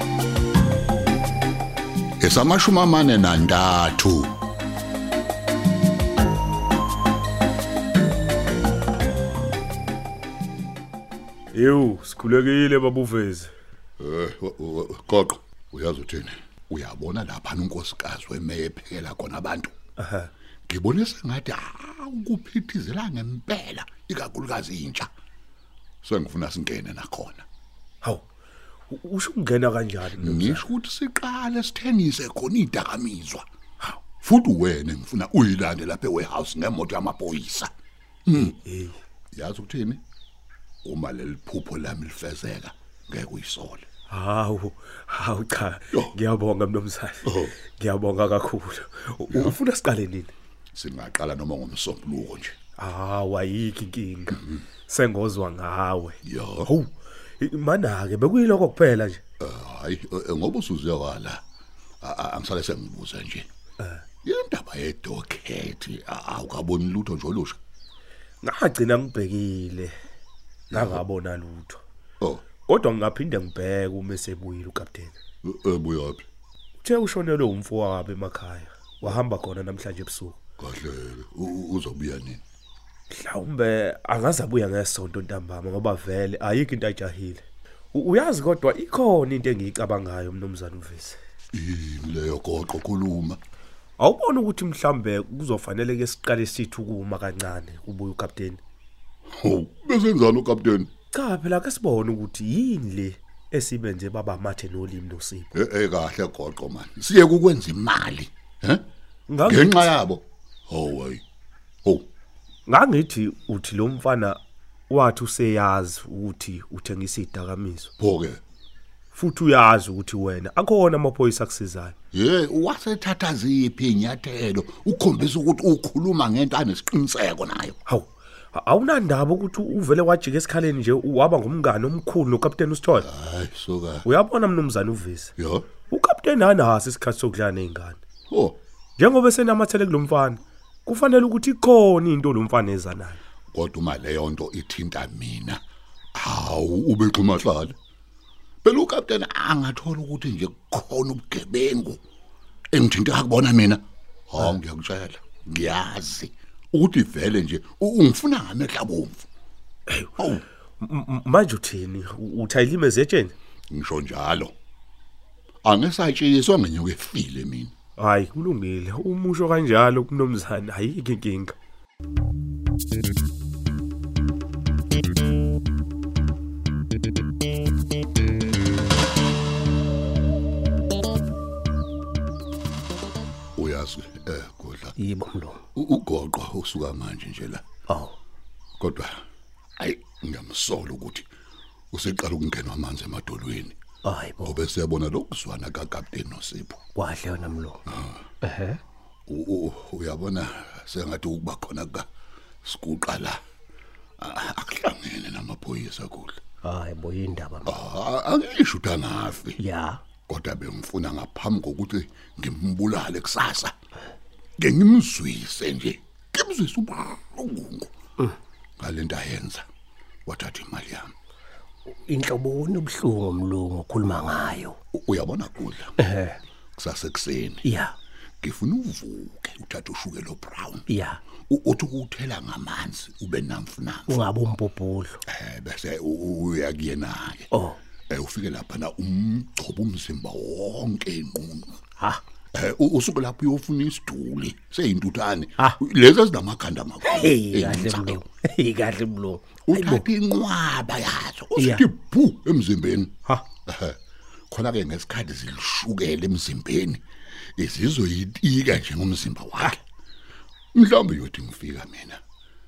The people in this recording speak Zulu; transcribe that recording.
esamashumi amane nantathu Yew, sikhulekile babuveze. Eh, w- w- qoqo uyazi uthini uyabona lapha unkosikazi wemeya ephekela khona abantu Aha. ngibonisa ngathi akuphithizela ngempela ikakhulukazi intsha sengifuna singene nakhona Haw. u- Usho ukungena kanjani? lo? ngisho ukuthi siqale sithenise khona idakamizwa futhi wena ngifuna uyilande lapha ewarehouse ngemoto yamaphoyisa Hmm. Hey. yazi ukuthini uma leli phupho lami lifezeka ngeke uyisole Hawu. Hawu cha. Yo. Ngiyabonga mnumzane. Oh. Ngiyabonga kakhulu. U- Ufuna siqale nini? singaqala noma ngomsombuluko nje Hawu ayiki inkinga. Sengozwa ngawe. yo Hawu. i- Mana ke bekuyiloko kuphela nje. hayi eh, ngoba usuziyawala a- a- angisale sengibuza nje indaba yedokhethi awukaboni lutho nje olusha Ngagcina ngibhekile. Ngangabona lutho. oh Kodwa ngingaphinde ngibheke uma esebuyile ukapteni. eh, ebuyaphi Uthe ushonelwe umfowabo wabo emakhaya. Wahamba khona namhlanje ebusuku. kahle u- u- uzobuya nini mhlawumbe angazabuya ngesonto ntambama ngoba vele ayikho into ajahile U- uyazi kodwa ikhona into engiyicabangayo mnumzane uvisi yini leyo goqo khuluma awubona ukuthi mhlawumbe kuzofanele ke siqale sithi ukuma kancane ubuye ukapteni Oh, besenzana uCaptain? cha phela ke sibone ukuthi yini le esibenze baba amathe nolimi nosipho Eh eh, kahle goqo man. Siye ukwenza imali, he? Ngangi- Ngenxa yabo. Oh way. Oh, ngangithi uthi lo mfana wathi useyazi ukuthi uthengisa idakamizwa phoke. futhi uyazi ukuthi wena akhona amaphoyisa akusizayo Hey, wasethatha ziphi inyathelo ukukhombisa ukuthi ukhuluma ngento anesiqiniseko nayo. Hawu a- awunandaba ukuthi uvele wajika esikhaleni nje waba ngumngane omkhulu nokapteni usithole Hayi, soka. uyabona mnumzane uvisi Yo. ukapteni anaso isikhathi sokudlala ney'ngane Oh, njengoba esenamathele kulo mfana kufanele ukuthi ikhona into lo mfana eza nayo kodwa uma leyo nto ithinta mina, hawu ubexhumahlala. Phela uCaptain angathola ukuthi nje kukhona ubugebengu engithinta akubona mina. Hawu ngiyakutshela, ngiyazi ukuthi vele nje u- ungifuna ngamehla bomvu. Hawu M- m- manje uthini U- uthi ayilimeze etsheni ngisho njalo. Angesatshiswa ngenyuke efile mina. hhayi kulungile umusho kanjalo kumnumzane ayikho inkinga Uyazi eh kodla yibo mlo u- ugoqo usuka manje nje la. aw Kodwa ayi ngiyamsola ukuthi useqala ukungenwa amanzi emadolweni. hayibo Ngoba siyabona lokuzwana kaCaptain noSipho. kwahle wena mlo ehe U- u- uyabona sengathi ukuba khona ka sikuqa la a- akuhlangene namaphoyisa kule hayibo yindaba mlo Ah, angisho ukuthi angafi ya kodwa bengifuna ngaphambi kokuthi ngimbulale kusasa ke ngimzwise nje ngimzwise ubuhlungu ngalento ayenza wathatha imali yami inhlobo nobuhlungu mlo ngokhuluma ngayo U- uyabona kudla ehe kusase kuseni ya ngifuna uvuke uthathe ushukelo brown ya u- uthi ukuthela ngamanzi ube namfunamfu ungabe umpophulo eh bese u- u- uya kuyena ke oh eh ufike lapha na umgcobo umzimba wonke inqunu ha eh u- usuke lapho uyofuna isiduli seyintuthane Ah. lezi zinamakhanda amakhulu hey kahle eyinhlaka. mlo hey kahle mlo uthatha inqwaba yazo Yeah. usithi bhu emzimbeni ha Eh, khona ke ngesikhathi zilishukela emzimbeni izizoyitika nje ngomzimba wakhe mhlawumbe yothi ngifika mina